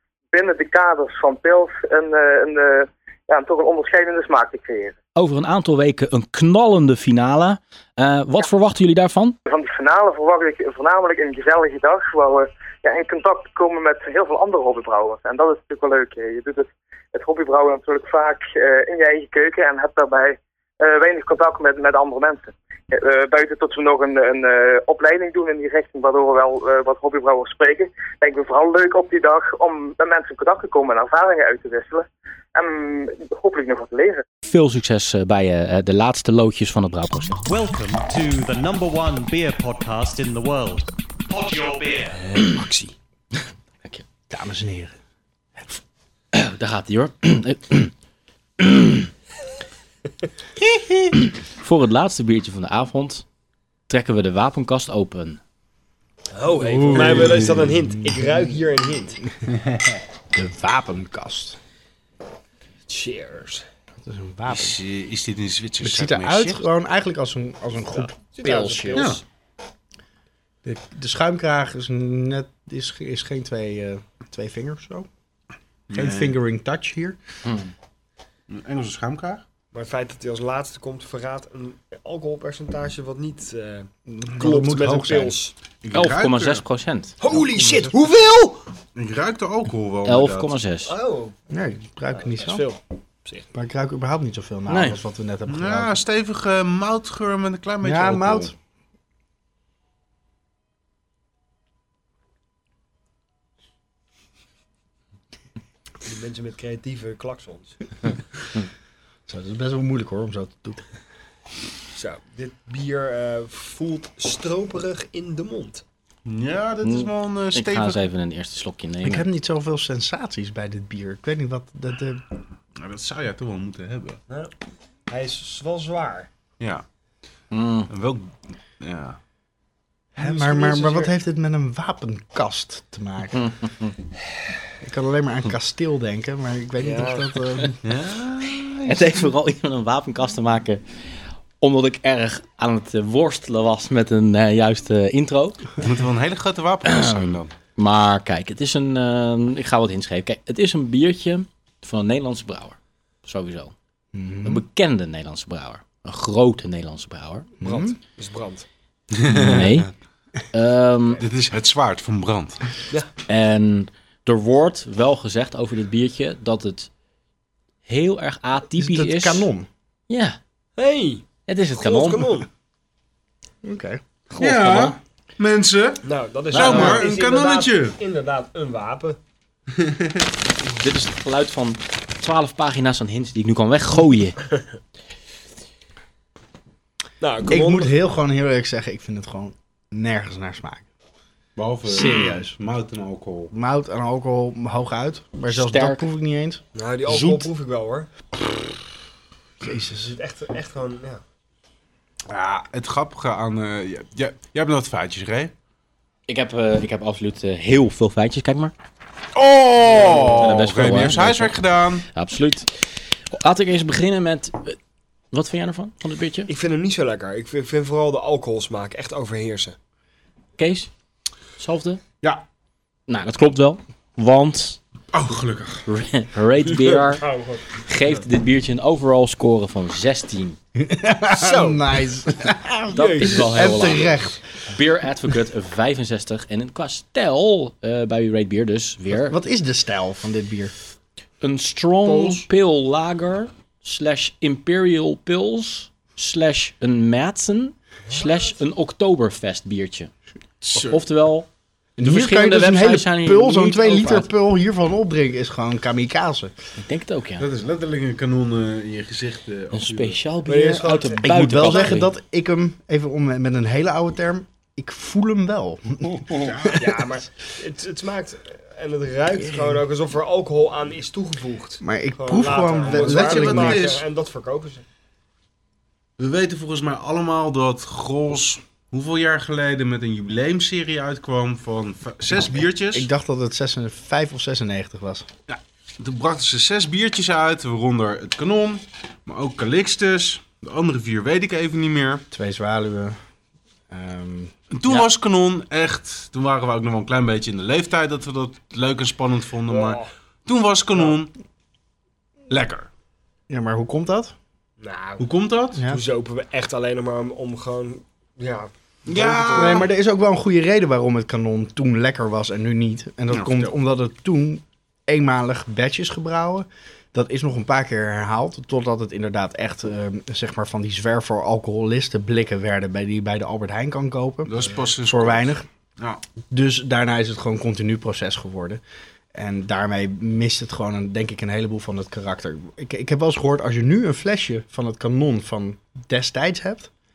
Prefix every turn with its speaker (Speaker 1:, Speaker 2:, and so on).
Speaker 1: binnen de kaders van pils een, eh, een, eh, ja, toch een onderscheidende smaak te creëren.
Speaker 2: Over een aantal weken een knallende finale. Eh, wat verwachten jullie daarvan?
Speaker 1: Van die finale verwacht ik voornamelijk een gezellige dag waar we ja, in contact komen met heel veel andere hobbybrouwers. En dat is natuurlijk wel leuk. hè. Je doet het, het hobbybrouwen natuurlijk vaak eh, in je eigen keuken en hebt daarbij eh, weinig contact met, met andere mensen. Eh, eh, buiten tot we nog een, een eh, opleiding doen in die richting, waardoor we wel eh, wat hobbybrouwers spreken, lijkt me vooral leuk op die dag om met mensen in contact te komen en ervaringen uit te wisselen. En hopelijk nog wat te leren.
Speaker 2: Veel succes eh, bij eh, de laatste loodjes van het brouwproces.
Speaker 3: Welcome to the number one beer podcast in the world. Pod Your Beer.
Speaker 2: Actie.
Speaker 4: Dames en heren.
Speaker 2: Daar gaat hij hoor. Voor het laatste biertje van de avond trekken we de wapenkast open.
Speaker 5: Oh, hey, voor mij wel is dat een hint. Ik ruik hier een hint.
Speaker 4: De wapenkast.
Speaker 5: Cheers.
Speaker 4: Dat is een wapen.
Speaker 6: Is, eh, is dit in Zwitserse
Speaker 4: Het ziet eruit gewoon eigenlijk als een, als een groep pilsjes.
Speaker 5: Pils.
Speaker 4: De, de schuimkraag is, net, is, ge- is geen twee, eh, twee vingers zo. Geen fingering touch hier.
Speaker 6: Een Engelse schuimkraag?
Speaker 5: Maar het feit dat hij als laatste komt verraadt een alcoholpercentage wat niet eh
Speaker 4: Dat
Speaker 5: klopt
Speaker 4: moet
Speaker 5: met een
Speaker 4: hoog zijn.
Speaker 5: pils.
Speaker 6: Ik ruik
Speaker 2: 11,6
Speaker 6: er-
Speaker 2: procent.
Speaker 5: Holy shit, hoeveel?
Speaker 6: Ik ruik de alcohol wel.
Speaker 2: 11,6.
Speaker 5: Oh,
Speaker 4: Nee, ik ruik het niet
Speaker 5: dat is
Speaker 4: zo.
Speaker 5: veel.
Speaker 4: Maar ik ruik überhaupt niet zoveel na
Speaker 2: Nee.
Speaker 4: als wat we net hebben gedaan.
Speaker 6: Ja, stevige moutgeur met een klein beetje
Speaker 4: Ja,
Speaker 6: alcohol.
Speaker 4: mout.
Speaker 5: Die mensen met creatieve klaksons.
Speaker 4: Zo, dat is best wel moeilijk hoor om zo te doen.
Speaker 5: Zo, dit bier eh, voelt stroperig in de mond.
Speaker 6: Ja, dit is wel een eh,
Speaker 2: Mm. Ik ga eens
Speaker 6: stevig...
Speaker 2: even een eerste slokje nemen.
Speaker 4: Ik heb niet zoveel sensaties bij dit bier. Ik weet niet wat. Dat, eh,
Speaker 6: Nou, dat zou jij toch wel moeten hebben.
Speaker 5: Hij is wel zwaar.
Speaker 6: Ja.
Speaker 2: Mm.
Speaker 6: En welk... Ja.
Speaker 4: hè,
Speaker 5: Misschien
Speaker 4: maar,
Speaker 5: is
Speaker 4: maar,
Speaker 5: het
Speaker 4: maar wat
Speaker 5: weer-
Speaker 4: heeft dit met een wapenkast te maken? ik kan alleen maar aan kasteel denken, maar ik weet niet
Speaker 5: Ja.
Speaker 4: of dat. eh,
Speaker 2: Het heeft vooral iets met een wapenkast te maken. Omdat ik erg aan het eh, worstelen was met een eh, juiste intro.
Speaker 6: Het moet wel een hele grote wapen zijn dan.
Speaker 2: Maar kijk, het is een. eh, ik ga wat inschrijven. Kijk, het is een biertje van een Nederlandse brouwer. Sowieso. Een bekende Nederlandse brouwer. Een grote Nederlandse brouwer.
Speaker 5: Brand. is brand.
Speaker 2: Nee. Ehm,
Speaker 6: Dit is het zwaard van brand.
Speaker 2: en er wordt wel gezegd over dit biertje dat het heel erg
Speaker 4: is
Speaker 2: atypisch
Speaker 4: het
Speaker 2: is.
Speaker 4: het kanon?
Speaker 2: Ja,
Speaker 5: Hey,
Speaker 2: het is het
Speaker 5: kanon.
Speaker 2: kanon.
Speaker 5: kanon.
Speaker 4: Oké.
Speaker 2: Golfkanon.
Speaker 6: mensen.
Speaker 5: Nou, dat is
Speaker 6: Nou,
Speaker 5: dat
Speaker 6: maar,
Speaker 5: is
Speaker 6: een
Speaker 5: inderdaad-
Speaker 6: kanonnetje.
Speaker 5: Inderdaad, een wapen.
Speaker 2: Dit is het geluid van 12 pagina's aan hints die ik nu kan weggooien.
Speaker 5: Nou, een
Speaker 4: Ik
Speaker 5: kanon.
Speaker 4: moet heel gewoon heel eerlijk zeggen, ik vind het gewoon nergens naar smaak.
Speaker 6: Behalve eh,
Speaker 4: Serieus.
Speaker 6: mout en alcohol.
Speaker 4: Mout en alcohol hooguit, maar zelfs dat
Speaker 2: Sterk.
Speaker 4: proef ik niet eens.
Speaker 5: Nou, die alcohol
Speaker 2: Zoet.
Speaker 5: proef ik wel hoor. Er
Speaker 4: Jezus.
Speaker 5: zit echt, echt gewoon, ja.
Speaker 6: Ja, het grappige aan... eh, ja, ja, jij hebt nog wat vaatjes, Ray.
Speaker 2: Ik heb, eh, ik heb absoluut eh, heel veel feitjes, kijk maar.
Speaker 6: Oh,
Speaker 2: zijn er
Speaker 6: oké,
Speaker 2: best veel,
Speaker 6: meer
Speaker 2: hè?
Speaker 6: heeft zijn huiswerk gedaan.
Speaker 2: Absoluut. Laat ik eens beginnen met... eh, Wat vind jij ervan, van dit biertje?
Speaker 5: Ik vind hem niet zo lekker. Ik vind, vind vooral de alcoholsmaak echt overheersen.
Speaker 2: Kees? Hetzelfde?
Speaker 6: Ja.
Speaker 2: Nou, dat klopt wel. Want
Speaker 6: Oh, gelukkig.
Speaker 2: Rate Beer geeft dit biertje een overall score van 16.
Speaker 4: Zo nice.
Speaker 2: Dat is wel
Speaker 4: En
Speaker 2: heel laag.
Speaker 4: terecht.
Speaker 2: Beer Advocate 65. En qua stijl eh, bij Rate Beer dus weer
Speaker 4: Wat is de stijl van dit bier?
Speaker 2: Een strong
Speaker 6: Pils.
Speaker 2: pale lager slash imperial pils slash een Madsen slash een Oktoberfest biertje. Oftewel, de
Speaker 4: Hier kan je
Speaker 2: verschillende
Speaker 4: dus een
Speaker 2: websites
Speaker 4: hele
Speaker 2: zijn
Speaker 4: pul, zo'n 2
Speaker 2: 2
Speaker 4: liter pul hiervan opdrinken is gewoon kamikaze.
Speaker 2: Ik denk het ook, ja.
Speaker 6: Dat is letterlijk een kanon eh, in je gezicht. eh,
Speaker 2: Een
Speaker 6: als u-
Speaker 2: speciaal
Speaker 5: Maar eerst
Speaker 2: bier
Speaker 5: gewoon-
Speaker 2: uit de
Speaker 5: Ik
Speaker 2: buiten.
Speaker 4: Ik moet wel zeggen dat ik hem, even om met een hele oude term, ik voel hem wel.
Speaker 5: Ja, maar het, het smaakt en het ruikt gewoon ook alsof er alcohol aan is toegevoegd.
Speaker 4: Maar ik
Speaker 5: Gewoon
Speaker 4: proef
Speaker 5: later
Speaker 4: gewoon
Speaker 5: om
Speaker 4: le-
Speaker 5: het
Speaker 4: letterlijk
Speaker 5: zwaarder te
Speaker 6: wat
Speaker 4: niks.
Speaker 6: het
Speaker 5: maken
Speaker 6: is.
Speaker 5: En dat verkopen ze.
Speaker 6: We weten volgens mij allemaal dat Gros hoeveel jaar geleden met een jubileumserie uitkwam van v- zes biertjes.
Speaker 4: Ik dacht dat het 5 of 96 was.
Speaker 6: Toen brachten ze zes biertjes uit, waaronder het kanon, maar ook Calixtus. De andere vier weet ik even niet meer.
Speaker 4: Twee zwaluwen. ehm,
Speaker 6: En toen
Speaker 2: Ja.
Speaker 6: was kanon echt, toen waren we ook nog wel een klein beetje in de leeftijd dat we dat leuk en spannend vonden. Maar
Speaker 5: Oh,
Speaker 6: toen was kanon lekker.
Speaker 4: ja, maar hoe komt dat?
Speaker 5: nou,
Speaker 6: Hoe komt dat?
Speaker 4: Ja.
Speaker 5: toen zopen we echt alleen nog maar om, om gewoon... Ja,
Speaker 6: Ja.
Speaker 4: Nee, maar er is ook wel een goede reden waarom het kanon toen lekker was en nu niet. En dat
Speaker 6: Nou,
Speaker 4: komt
Speaker 6: vertel.
Speaker 4: omdat het toen eenmalig batches gebrouwen. Dat is nog een paar keer herhaald, totdat het inderdaad echt ehm, zeg maar van die zwerver alcoholisten blikken werden bij die je bij de Albert Heijn kan kopen.
Speaker 6: Dat is pas een
Speaker 4: Voor weinig.
Speaker 6: Ja.
Speaker 4: Dus daarna is het gewoon een continu proces geworden. En daarmee mist het gewoon, een, denk ik, een heleboel van het karakter. Ik, ik heb wel eens gehoord, als je nu een flesje van het kanon van destijds hebt,